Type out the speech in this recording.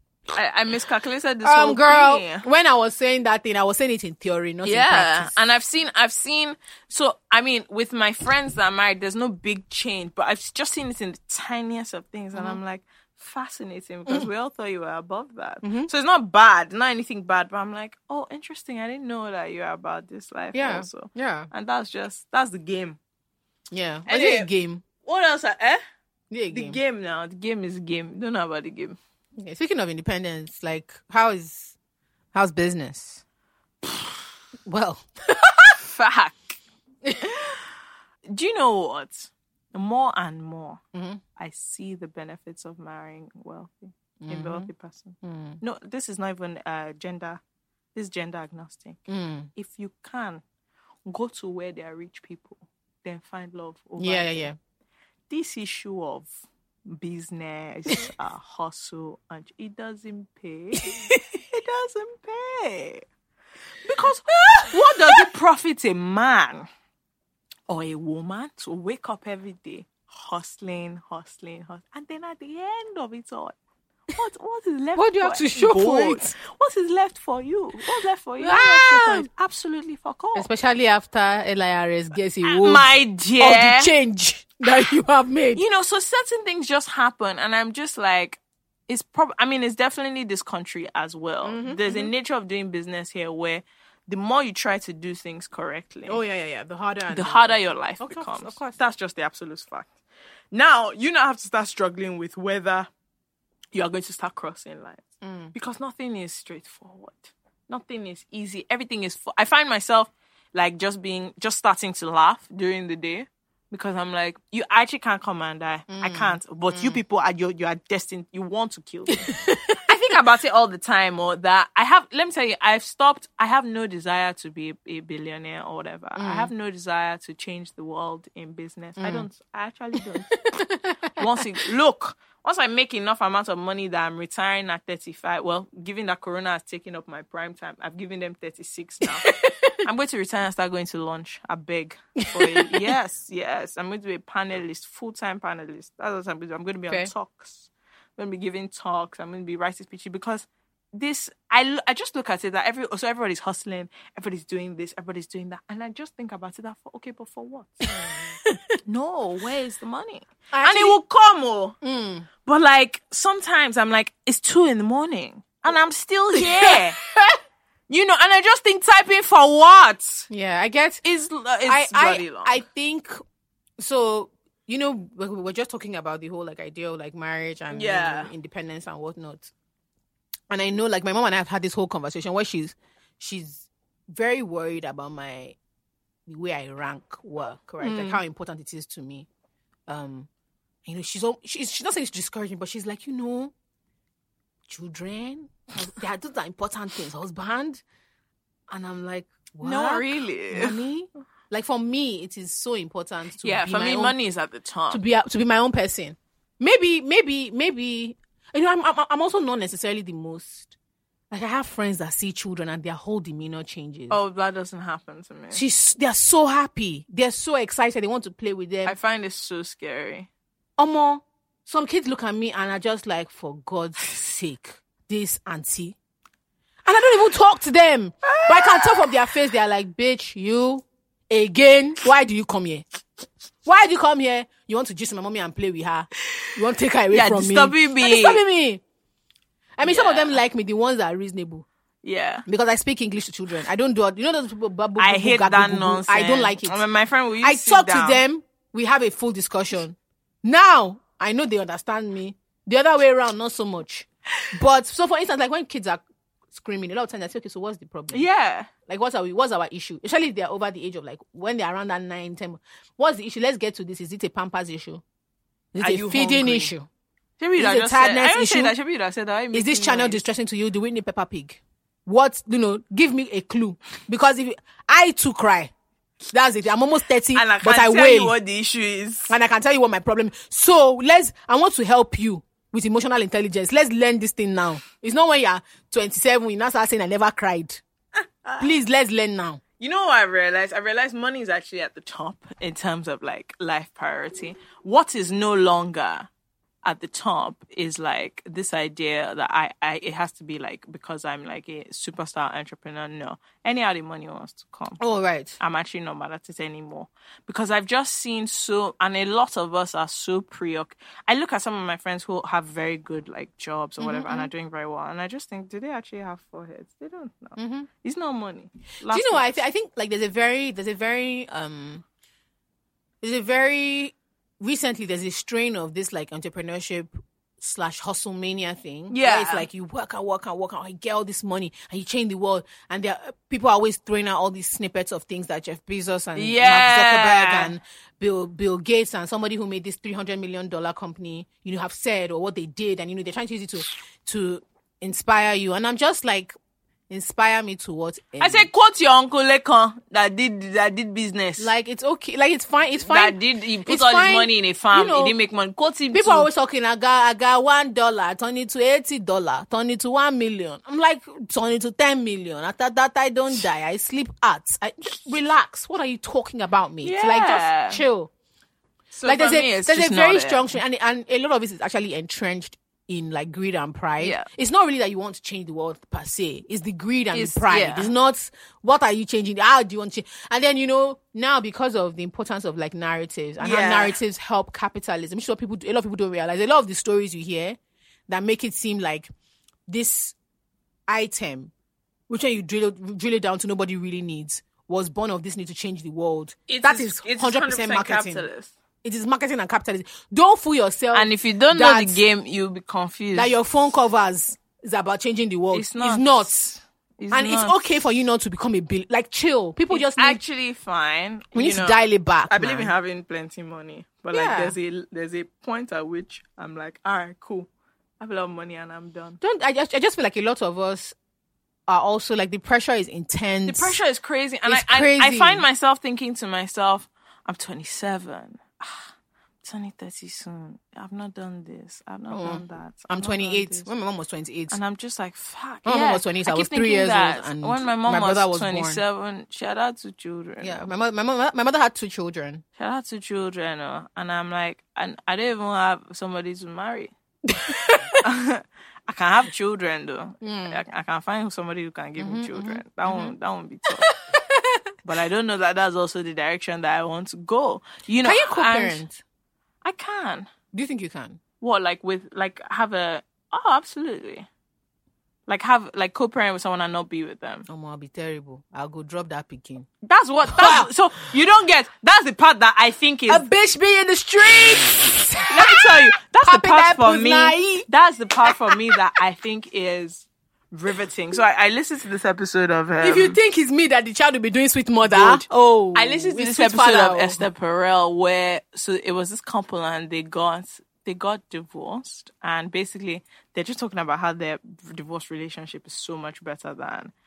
I, I miscalculated this whole Um, girl, thing. when I was saying that thing, I was saying it in theory, not in yeah practice. and i've seen i've seen so i mean with my friends that are married there's no big change but i've just seen it in the tiniest of things and Mm-hmm. i'm like fascinating because we all thought you were above that Mm-hmm. so it's not bad not anything bad but i'm like oh interesting i didn't know that you're about this life Yeah. also Yeah. and that's just that's the game Yeah. And Is it a it- game? what else are, eh Is it a the game? game now the game is game don't know about the game Okay, Speaking of independence, like, how is, how's business? well, Fuck. Do you know what? More and more, Mm-hmm. I see the benefits of marrying wealthy, Mm-hmm. a wealthy person. No, this is not even uh, gender. This is gender agnostic. If you can, go to where there are rich people, then find love. Over yeah, yeah, there. yeah. This issue of business, uh, hustle, and it doesn't pay. it doesn't pay. Because what does it profit a man or a woman to wake up every day hustling, hustling, hustling, and then at the end of it all, what what is left? What do you for have to show for gold? it? Ah! What is left for you? What's left for you? What is left for you? Absolutely fuck all. Especially after LIRS gets involved. My of dear, the change that you have made. you know, so certain things just happen, and I'm just like, it's probably. I mean, it's definitely this country as well. There's a nature of doing business here where the more you try to do things correctly, Oh, yeah, yeah, yeah. The harder, and the harder your life Of course, becomes. of course. That's just the absolute fact. Now, you now have to start struggling with whether you are going to start crossing lines Mm. because nothing is straightforward. Nothing is easy. Everything is. Fu- I find myself like just being, just starting to laugh during the day because I'm like, you I Mm. actually can't come and die. I can't. But you people are you you are destined. You want to kill. me. I think think about it all the time, or that I have. Let me tell you, I've stopped. I have no desire to be a, a billionaire or whatever. I have no desire to change the world in business. I don't. I actually don't. once it, look, once I make enough amount of money that I'm retiring at 35. Well, given that Corona has taken up my prime time, I've given them 36 now. I'm going to retire and start going to lunch. I beg. For a- yes, yes. I'm going to be a panelist, full time panelist. That's what I'm going to do. I'm going to be Okay. on talks. I'm going to be giving talks. I'm going to be writing speeches because this, I, lo- I just look at it that every, so everybody's hustling, everybody's doing this, everybody's doing that. And I just think about it that, for, okay, but for what? no, where is the money? I and it actually- will come, oh. Mm-hmm. But like, sometimes I'm like, it's two in the morning and I'm still here. you know, and I just think typing for what? Yeah, I get. is l- uh, I, it's bloody I, long. I think so. You know, we we were just talking about the whole like idea of like marriage and you know, Yeah. independence and whatnot. And I know, like my mom and I have had this whole conversation where she's she's very worried about my the way I rank work, right? Hmm. Like how important it is to me. Um, you know, she's al- she's she's not saying it's discouraging, but she's like, you know, children, hus- they are those are important things, husband, and I'm like, not work? really. money. Like for me, it is so important to Yeah, be for my me, own- money is at the top. to be a- to be my own person. Maybe, maybe, maybe. You know, I'm I'm, I'm also not necessarily the most. Like I have friends that see children and their whole demeanor changes. oh, that doesn't happen to me. She's, they're so happy. They're so excited. They want to play with them. I find it so scary. Omo, some kids look at me and are just like, for God's sake, this auntie. And I don't even talk to them. But I can tell from their face, they're like, bitch, you again. Why do you come here? Why do you come here? You want to just my mommy and play with her. You want to take her away Yeah, from me. disturbing me. You're disturbing me. I mean, some of Yeah. them like me, the ones that are reasonable. Yeah. Because I speak English to children. I don't do you know those people bubble. I hate that nonsense. I don't like it. I mean, my friend, will you I sit talk down? to them. We have a full discussion. Now I know they understand me. The other way around, not so much. But so, for instance, like when kids are screaming, a lot of times I say, okay, so what's the problem? Yeah. Like, what's our what's our issue? Especially if they're over the age of like when they're around that nine, ten. What's the issue? Let's get to this. Is it a Pampers issue? Is Are it you a feeding hungry? issue? Shebi Is that it just said, tiredness I don't say issue? that. Shebi that said that. Why you Is this making channel noise? distressing to you? The Whitney Pepper Pig. What you know? Give me a clue because if I too cry, that's it. I'm almost thirty, And I can't but I tell will. you what the issue is. and I can tell you what my problem. So let's. I want to help you with emotional intelligence. Let's learn this thing now. It's not when you're 27 you now start saying I never cried. Please let's learn now. You know what I realized? I realized money is actually at the top in terms of like life priority. What is no longer at the top is like this idea that I, I it has to be like because I'm like a superstar entrepreneur. No, any other money wants to come. All right. I'm actually not mad at it anymore because I've just seen so, and a lot of us are so preoccupied. I look at some of my friends who have very good like jobs Mm-hmm, or whatever, and are doing very well, and I just think, do they actually have foreheads? They don't know. It's not money. Mm-hmm. Do you know what I think? I think like there's a very there's a very um there's a very recently there's a strain of this like entrepreneurship slash hustle mania thing. where Yeah. it's like you work and work and work and you get all this money and you change the world. And there are, people are always throwing out all these snippets of things that Jeff Bezos and Yeah. Mark Zuckerberg and Bill Bill Gates and somebody who made this three hundred million dollar company, you know, have said or what they did, and you know they're trying to use it to to inspire you. And I'm just like. Inspire me to what? I end? say quote your uncle Lekan that did that did business. Like it's okay. Like it's fine. It's fine. that did he put It's all fine. his money in a farm. You know, he didn't make money. Quote him. People too. are always talking. I got, I got one dollar. Turn it to eighty dollar. Turn it to one million. I'm like, turn it to ten million. After that, I don't die. I sleep out. I relax. What are you talking about, me? It's like Yeah. just chill. so like for there's me, a it's there's just a very not it. strong str- and and a lot of it is actually entrenched in like greed and pride. Yeah. It's not really that you want to change the world per se. It's the greed and It's- the pride. yeah. It's not what are you changing? How do you want to change? And then you know now because of the importance of like narratives and how Yeah. narratives help capitalism. Sure, people do- a lot of people don't realize a lot of the stories you hear that make it seem like this item, which when you drill it- drill it down to nobody really needs. Was born of this need to change the world. It that is- is it's hundred percent marketing. capitalist. It is marketing and capitalism. Don't fool yourself. And if you don't know the that- game, you'll be confused. that your phone covers is about changing the world, It's not. It's not. It's And not. it's okay for you not to become a bill. Like chill. People just need, actually fine. we you need to know. dial it back. I believe in man. having plenty money, but Yeah. like there's a there's a point at which I'm like, all right, cool. I have a lot of money and I'm done. Don't I just I just feel like a lot of us are also like the pressure is intense. The pressure is crazy, and It's I, I I crazy. find myself thinking to myself, I'm 27. Ah, Turning 30 soon. I've not done this. I've not done that. I've Oh, I'm not done 28. this. When my mom was 28, And I'm just like, fuck. When my yeah. mom was 20, so I keep was three thinking years old that. and when my mom my brother was was born. 27, shout out to children. yeah, my mother, my mother, my mother had two children. Shout out to children. oh. And I'm like, and I don't even have somebody to marry. I can have children though. Mm. I, I can find somebody who can give Mm-hmm, me children. That won't that won't be tough. but I don't know that that's also the direction that I want to go. You know, Can you and co-parent? I can. Do you think you can? What like with like have a oh absolutely. Like have like co-parent with someone and not be with them. Oh, I'll be terrible. I'll go drop that picking. That's what. That's, so you don't get. That's the part that I think is. A bitch be in the streets. let me tell you, that's the Popping part that for pussy me. nai. That's the part for me that I think is riveting. So I, I listened to this episode of. Um, if you think it's me that the child will be doing sweet mother, Good. oh, I listened to with this sweet episode father, of oh. Esther Perel where so it was this couple and they got they got divorced and basically they're just talking about how their divorce relationship is so much better than